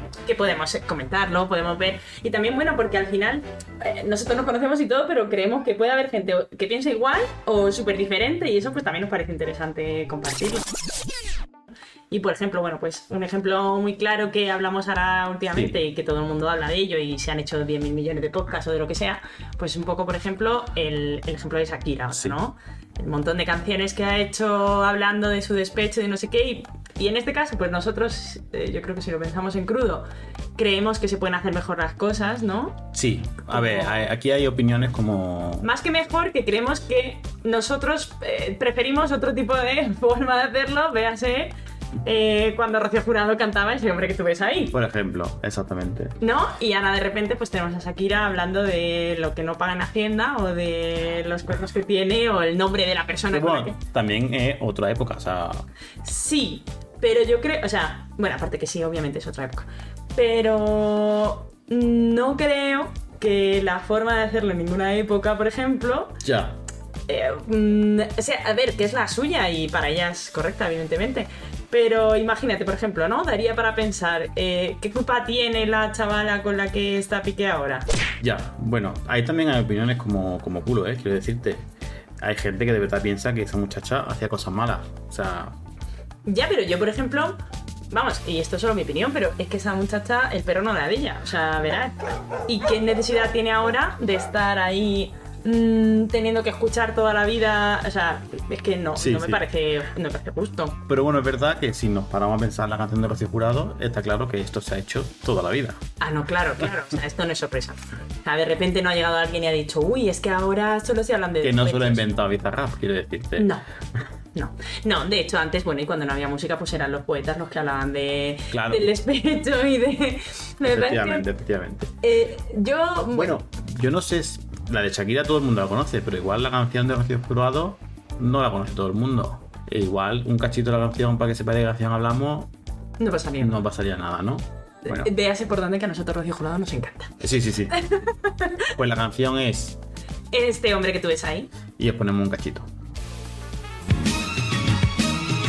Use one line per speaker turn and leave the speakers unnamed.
que podemos comentarlo, podemos ver. Y también, bueno, porque al final eh, nosotros nos conocemos y todo, pero creemos que puede haber gente que piensa igual o súper diferente y eso pues también nos parece interesante compartirlo. Y por ejemplo, bueno, pues un ejemplo muy claro que hablamos ahora últimamente
Sí.
y que todo el mundo habla de ello y se han hecho 10.000 millones de podcasts o de lo que sea, pues un poco, por ejemplo, el, el ejemplo de Shakira,
Sí.
¿no? El montón de canciones que ha hecho hablando de su despecho, de no sé qué, y, y en este caso, pues nosotros, eh, yo creo que si lo pensamos en crudo, creemos que se pueden hacer mejor las cosas, ¿no?
Sí, a ver, aquí hay opiniones como...
Más que mejor, que creemos que nosotros eh, preferimos otro tipo de forma de hacerlo, véase eh, cuando Rocío Jurado cantaba ese hombre que tú ves ahí.
Por ejemplo, exactamente.
¿No? Y ahora de repente pues tenemos a Shakira hablando de lo que no paga en Hacienda o de los cuerpos que tiene o el nombre de la persona
Pero
con la
bueno,
que...
también es otra época, o sea,
Sí, pero yo creo, o sea, bueno, aparte que sí, obviamente es otra época, pero no creo que la forma de hacerlo en ninguna época, por ejemplo,
ya.
eh, mm, o sea, a ver, que es la suya y para ella es correcta, evidentemente. Pero imagínate, por ejemplo, ¿no? Daría para pensar, eh, ¿qué culpa tiene la chavala con la que está Piqué ahora?
Ya, bueno, ahí también hay opiniones como, como culo, ¿eh? Quiero decirte. Hay gente que de verdad piensa que esa muchacha hacía cosas malas. O sea,
Ya, pero yo, por ejemplo, vamos, y esto es solo mi opinión, pero es que esa muchacha, el perro no era de ella, o sea, verás. ¿Y qué necesidad tiene ahora de estar ahí mm, teniendo que escuchar toda la vida? O sea, es que no,
Sí,
no me parece, no me parece justo.
pero bueno, es verdad que si nos paramos a pensar en la canción de Rocío Jurado, está claro que esto se ha hecho toda la vida.
Ah, no, claro, claro. O sea, esto no es sorpresa. O sea, de repente no ha llegado alguien y ha dicho, uy, es que ahora solo se hablan de.
Que no se lo ha
despechos".
inventado Bizarrap, quiero decirte.
No. No, no, de hecho antes, bueno, y cuando no había música, pues eran los poetas los que hablaban de,
Claro.
del despecho y de...
Efectivamente, efectivamente.
eh, yo,
Bueno, yo no sé, la de Shakira todo el mundo la conoce, pero igual la canción de Rocío Jurado no la conoce todo el mundo. E igual un cachito de la canción para que sepa de qué canción hablamos
no pasaría
no pasaría nada, ¿no? Bueno,
Véase por dónde que a nosotros Rocío Jurado nos encanta.
sí, sí, sí. Pues la canción es...
Este hombre que tú ves ahí.
Y os ponemos un cachito.